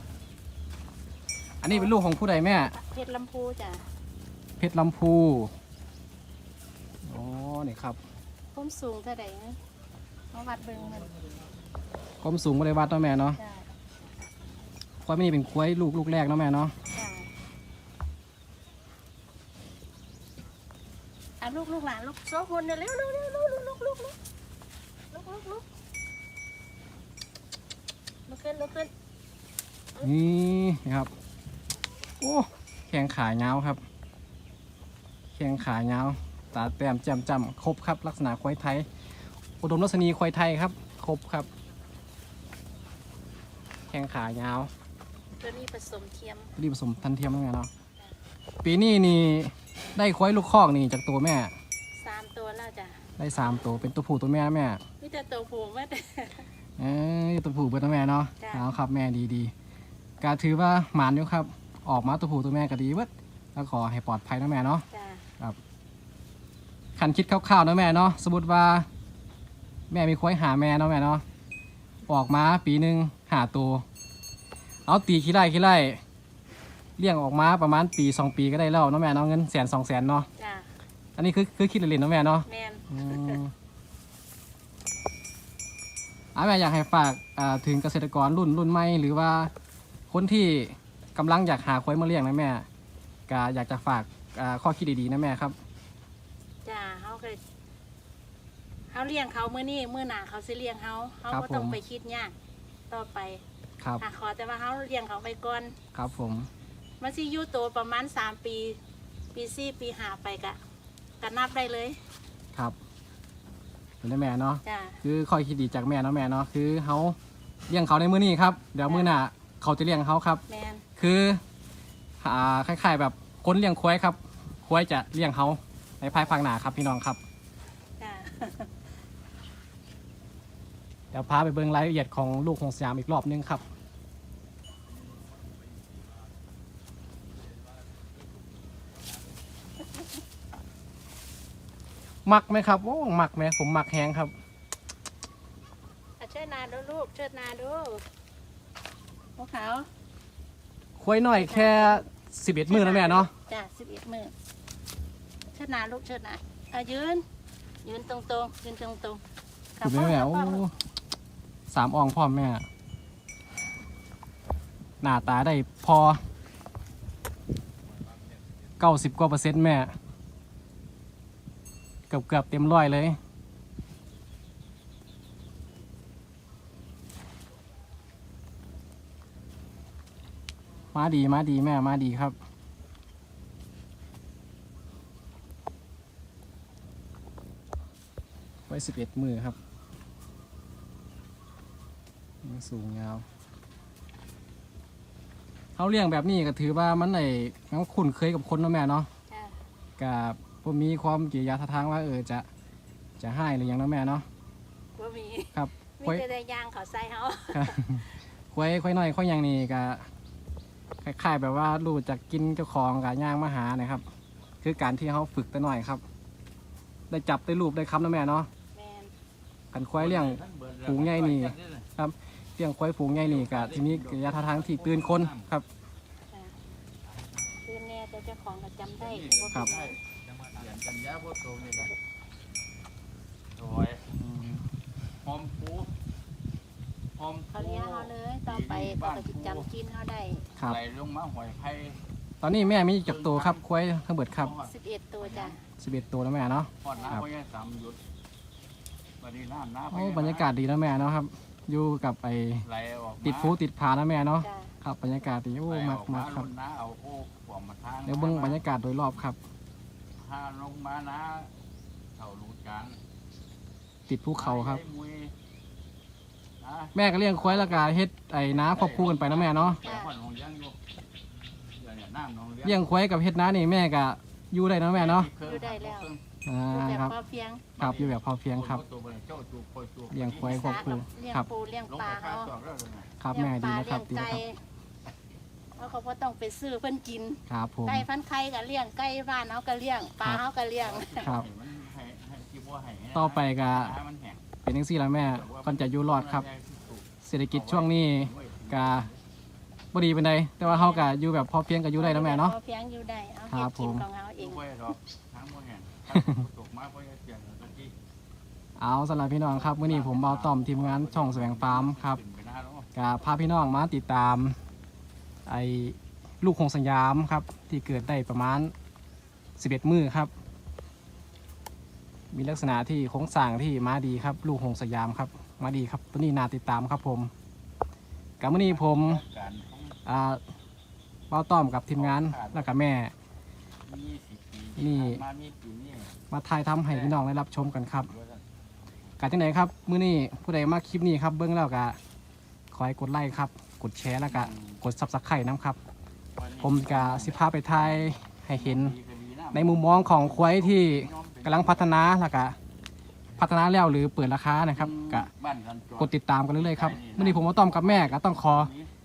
อันนี้เป็นลูกของผู้ใดแม่ เพชรลำพูจ้ะเพชรลำพู อ๋อ นี่ครับผมสูงเท่าไหร่นะมาวัดเบิ่งมันความสูงบริวัดเนาะแม่เนาะจ้ะควายไม่นี่เป็นควายลูกลูกแรกเนาะแม่เนาะ จ้ะอะลูกลูกหลานลูกโซ่คนเดี๋ยวเร็วเร็วเร็วเร็วลูกลูกลูกลูกลูกลูกลูก ลุกขึ้นลุกขึ้นนี่นะครับ โอ้แข้งขาเงาวครับ แข้งขาเงาวตาแต้มแจ่มจำครบครับ ลักษณะควายไทย อุดมลักษณีควายไทยครับ ครบครับ แข้งขาเงาวตัวนี้ผสมเทียมรีบผสมทันเทียมแล้วไงเนาะปีนี้นี่ได้ควายลูกคอกนี่จากตัวแม่สามตัวแล้วจ้ะได้สามตัวเป็นตัวผู้ตัวแม่แม่มีแต่ตัวผูแม่แต่ เอ้ยตัวผู้เป็นตัวแม่เนาะจ้ะ เอาครับแม่ดีดีๆการถือว่าหมานอยู่ครับ ออกมาตัวผู้ตัวแม่ก็ดีเว้ยแล้วขอให้ปลอดภัยนะแม่เนาะ จ้ะคันคิดคร่าวๆนะแม่เนาะสมมติว่า แม่มีควายหาแม่เนาะแม่เนาะออกมาปีหนึ่งหาตัวเอาตีขี้ไร่ขี้ไร่เลี้ยงออกมาประมาณปีสองปีก็ได้แล้วเนาะแม่เนาะเงินแสนสองแสนเนาะจ้ะอันนี้คือคือคิดเล่นๆเนาะแม่เนาะแมนอืม อะแม่อยากให้ฝากอ่าถึงเกษตรกรรุ่นรุ่นใหม่หรือว่าคนที่กำลังอยากหาควายมาเลี้ยงนะแม่ก็อยากจะฝากอ่าข้อคิดดีๆนะแม่ครับจ้ะเขาเคยเขาเลี้ยงเขาเมื่อนี้เมื่อหนาเขาสิเลี้ยงเขาเขาครับก็ต้องผมไปคิดยากต่อไปครับหาขอแต่ว่าเขาเลี้ยงเขาไปก่อนครับผมมันสิอยู่โตประมาณสามปี ปีสี่ปีหาไปกะกะนับได้เลย ครับ เป็นได้แม่เนาะจ้ะคือข้อคิดดีจากแม่เนาะแม่เนาะคือเขาเลี้ยงเขาในมื้อนี้ครับเดี๋ยวมื้อหน้าเขาจะเลี้ยงเขาครับ แมนคืออ่าคล้ายๆ แบบคนเลี้ยงควายครับควายจะเลี้ยงเขาในภายภาคหน้าครับพี่น้องครับ จ้ะเดี๋ยวพาไปเบิ่งรายละเอียดของลูกของสยามอีกรอบนึงครับ มักไหมครับโอ้มักไหมผมมักแฮงครับอะเชิดนาดูลูกเชิดนาดูพวกเขาควายน้อยแค่สิบเอ็ดมือนะแม่เนาะจ้ะสิบเอ็ดมือเชิดนาลูกเชิดนาอะยืน ยืนตรงตรงๆยืนตรงตรงๆถูกไหมแม่โอ้สามอองพ่อมแม่ หน้าตาได้พอเก้าสิบกว่าเปอร์เซ็นต์แม่เกือบเกือบๆเต็มร้อยเลยมาดีมาดีแม่มาดีครับ ไว้สิบเอ็ดมือครับสูงยาวเขาเลี้ยงแบบนี้ก็ถือว่ามันไอ้เขาคุ้นเคยกับคนเนาะแม่เนาะจ้ะกับ ผมมีความกิริยาท่าทางว่าเออจะจะให้หรือยังเนาะแม่เนาะ ว่ามีครับมีไว้ แต่ได้ยางเขาใส่เขาควายควายน้อยควายหยังนี่ก็คล้ายๆแบบว่ารู้จักกินเจ้าของกับย่างมาหานะครับ คือการที่เขาฝึกแต่น้อยครับ ได้จับได้รูปได้คำเนาะแม่เนาะแมนกันควายเลี้ยง ฝูงใหญ่นี่ เลี้ยงควายฝูงใหญ่นี่ก็ที่มีกิริยาท่าทางที่ตื่นคนครับจ้ะคือแน่แต่เจ้าของก็จำได้ครับ ใช่ยังมาเขียนกันยาพวกตัวนี่กันโอ้ยหอมปูหอมเขาเลี้ยงเขาเลยต่อไปเขาก็จะจำกินเขาได้ ครับ ไหลลงมาหอยไผ่ตอนนี้แม่มีจักตัวครับควายทั้งเบิดครับ11 ตัวจ้ะ11ตัวแล้วแม่เนาะ พอดน้ำครับไว้ให้สามหยุดวันนี้น้ำน้ำโอ้บรรยากาศดีแล้วแม่เนาะครับ อยู่กับไอ้ไหลออกมาติดฟูติดผานะแม่เนาะ จ้ะครับบรรยากาศดีโอ้ไหลมาอกอกมามาครับลุ่นน้าเอาโค้กขวางมาทางเดี๋ยวเบิ้งบรรยากาศโดยรอบครับถ้าลงมานะ เขาลูกกลางติดภูเขาครับไอ้มุยนะแม่ก็เลี้ยงควายและกาเฮ็ดไอ้น้าควบคู่กันไปนะแม่เนาะเดี๋ยวพ่อหนองยังอยู่เดี๋ยวเนี่ยน้ำหนองเลี้ยงควายกับเฮ็ดน้านี่แม่ก็อยู่ได้เนาะแม่เนาะอยู่ได้แล้ว อ่าอยู่แบบครับพอเพียงครับอยู่แบบพอเพียงครับเลี้ยงควายควบคู่ เลี้ยงครับ ปูเลี้ยงปลาเขาครับแม่ดีเลี้ยงนะครับปลาดีเลี้ยงนะไก่ครับแล้ว เขาก็ต้องไปซื้อเพิ่นกิน ครับผม ไก่พันไข่ก็เลี้ยงไก่บ้านเขาก็เลี้ยงปลาเขาก็เลี้ยง ครับ มันให้ให้ที่บ่ให้ต่อไปก็ ให้มันแห้งเป็นจังซี่ละแม่ก่อนจะอยู่รอดครับ เศรษฐกิจช่วงนี้กะบ่ดีเป็นไดแต่ว่าเฮากะอยู่แบบพอเพียงกับอยู่ได้นะแม่เนาะ พอเพียงอยู่ได้เอาครัเฮ็บดกินผม ของเราเองไม่หรอกทั้งหมดแห่งถ้าฝนตกมาเพราะจะเปลี่ยนตะกี้เอาสำหรับพี่น้องครับมื้อนี้ผมเบาต่อมทีมงานช่องแสวงฟาร์มครับขึ้นไปหน้าแล้วกะพาพี่น้องมาติดตาม ไอ้ลูกของสยามครับ ที่เกิดได้ประมาณ 11 มือครับ มีลักษณะที่โครงสร้างที่มาดีครับ ลูกหงสยามครับมาดีครับตัวนี้นาติดตามครับผมกับมื้อนี้ผมอ่าเป้าต้อมกับทีมงานแล้วก็แม่นี่มาถ่ายทำให้พี่น้องได้รับชมกันครับกันการจังไหนครับ มื้อนี้ผู้ใดมาคลิปนี้ครับเบิ้องแล้วก็ขอให้กดไลค์ครับ กดแชร์แล้วก็กดซับสไครต์น้ำครับ ผมกะสิพาไปถ่ายให้เห็นดีก็ดีะในมุมมองของควายที่กำลังพัฒนาแล้วก็พัฒนาแล้วหรือเปิดราคานะครับก็บ้านกันจอกดติดตามกันเรื่อยๆครับมื้อนี้ผมมาต้อมกับแม่ก็ต้องขอ